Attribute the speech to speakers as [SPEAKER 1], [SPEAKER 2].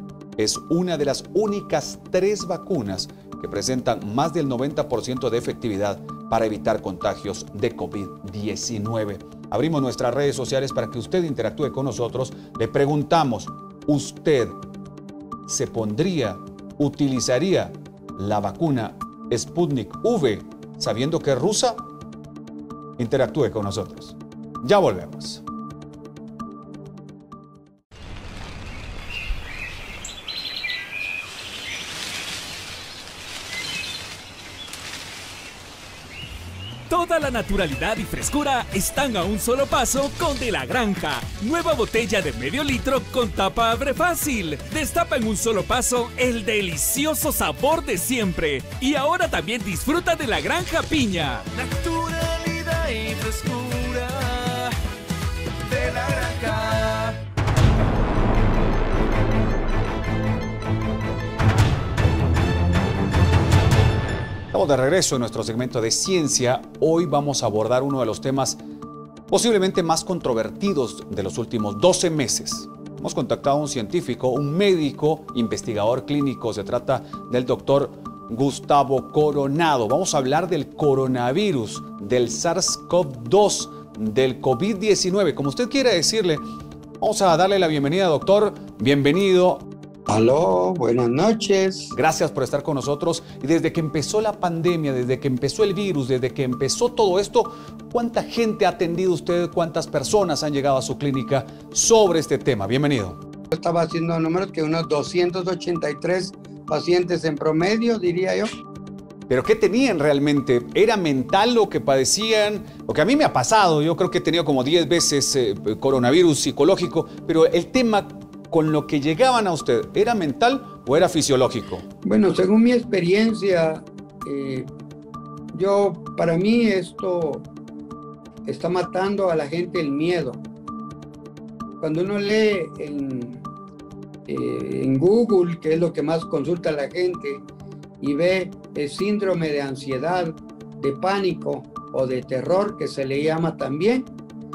[SPEAKER 1] es una de las únicas tres vacunas que presentan más del 90% de efectividad para evitar contagios de COVID-19. Abrimos nuestras redes sociales para que usted interactúe con nosotros. Le preguntamos, ¿usted se pondría, utilizaría la vacuna Sputnik V sabiendo que es rusa? Interactúe con nosotros. Ya volvemos.
[SPEAKER 2] Toda la naturalidad y frescura están a un solo paso con De la Granja. Nueva botella de medio litro con tapa abre fácil. Destapa en un solo paso el delicioso sabor de siempre. Y ahora también disfruta de la Granja Piña.
[SPEAKER 3] Naturalidad y frescura De
[SPEAKER 1] regreso en nuestro segmento de ciencia. Hoy vamos a abordar uno de los temas posiblemente más controvertidos de los últimos 12 meses. Hemos contactado a un científico, un médico, investigador clínico. Se trata del doctor Gustavo Coronado. Vamos a hablar del coronavirus, del SARS-CoV-2, del COVID-19. Como usted quiera decirle, vamos a darle la bienvenida, doctor. Bienvenido
[SPEAKER 4] Aló, buenas noches.
[SPEAKER 1] Gracias por estar con nosotros. Y desde que empezó la pandemia, desde que empezó el virus, desde que empezó todo esto, ¿cuánta gente ha atendido usted? ¿Cuántas personas han llegado a su clínica sobre este tema? Bienvenido.
[SPEAKER 4] Yo estaba haciendo números que unos 283 pacientes en promedio, diría yo.
[SPEAKER 1] ¿Pero qué tenían realmente? ¿Era mental lo que padecían? Lo que a mí me ha pasado, yo creo que he tenido como 10 veces eh, coronavirus psicológico, pero el tema con lo que llegaban a usted, ¿era mental o era fisiológico?
[SPEAKER 4] Bueno, según mi experiencia, eh, yo, para mí esto está matando a la gente el miedo. Cuando uno lee en, eh, en Google, que es lo que más consulta la gente, y ve el síndrome de ansiedad, de pánico o de terror, que se le llama también,